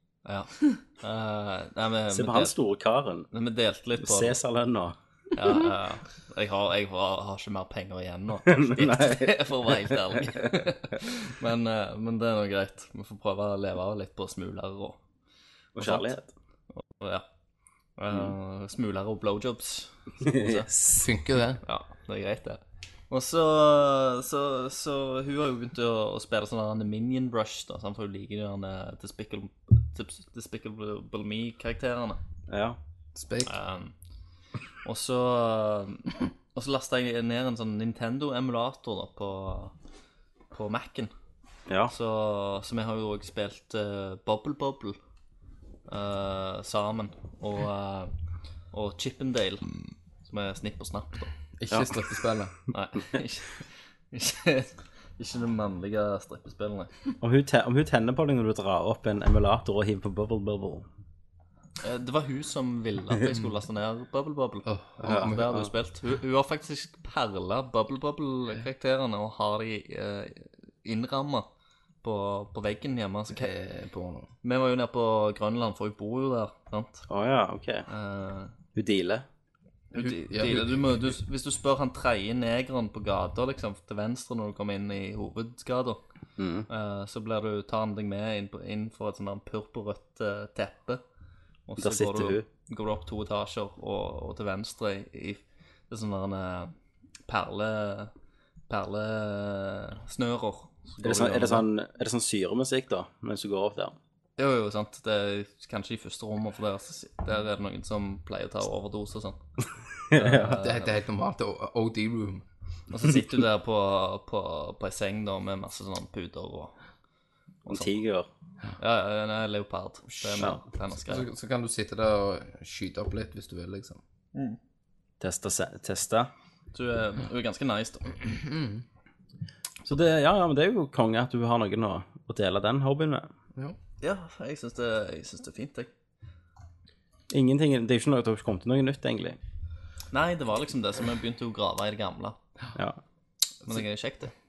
Ja. Eh, nei, vi, Se vi på han del- store karen. nei, vi delte litt på det. Cæsar-lønna. Ja, ja, ja. Jeg, har, jeg har, har ikke mer penger igjen nå, for å være helt ærlig. men, eh, men det er nå greit. Vi får prøve å leve litt på smuler og, Og kjærlighet. og ja. Eh, smuler og blowjobs. Yes. Funker det? Ja, det er greit, det. Og så, så, så hun har jo begynt å, å spille sånn der Minion Rush, da, sant, for hun liker de der Despicable, Despicable Me-karakterene. Ja. Speak. Um, og så Og så lasta jeg ned en sånn Nintendo-emulator da på, på Mac-en. ja. Så, så vi har jo òg spilt eh, Bubble Bubble eh, sammen. Og, eh, og Chippendale, som er snipp og snapp, da. Ikke strippespillet. Nei, ikke, ikke, ikke det mannlige strippespillene. Om hun, te om hun tenner på deg når du drar opp en emulator og hiver på bubble bubble Eh, Det var hun som ville at jeg skulle laste ned Bubble Bubble. Åh, Ja, det hadde hun spilt. Hun, hun har faktisk perla Bubble Bubble-karakterene og har de eh, innramma på, på veggen hjemme. Så, hva- eh, porno. vi var jo nede på Grønland, for hun bor jo der. sant? Å ja, OK. Eh, Hun dealer. hun, de, ja, hun- du må, du, hvis du spør han tredje negeren på gata liksom, til venstre når du kommer inn i hovedgata, Mm. eh, så blir du, tar han deg med inn, på, inn for et sånn der purpurrødt eh, teppe. Og Der så sitter går du, hun. går du opp to etasjer og, og til venstre i, i det er sånne der, eh, perle perlesnører. Så går Er det, du sånn, er, det gjennom sånn, er det sånn syremusikk, da, mens du går opp der? det? Jo, jo, sant. Det er kanskje i første rommet, for der, der er det noen som pleier å ta overdose og sånn. Det, er- det er helt normalt. det er O- OD Room. Og så sitter du der på, på, på ei seng da, med masse sånne puter og En tiger? Ja, ja, nei, leopard. Det er mer hennes greie. Så, så kan du sitte der og skyte opp litt hvis du vil, liksom. Teste, se- teste. Du er, du er ganske nice, da. Så det, ja, ja, men det er jo konge at du har noen å, å dele den hobbyen med. Ja, jeg syns det, jeg synes det er fint, jeg. Ingenting, Det er jo ikke noe, det har ikke kommet til noe nytt, egentlig. Nei, det var liksom det som jeg begynte å grave i det gamle. Ja. Men det er kjekt, det.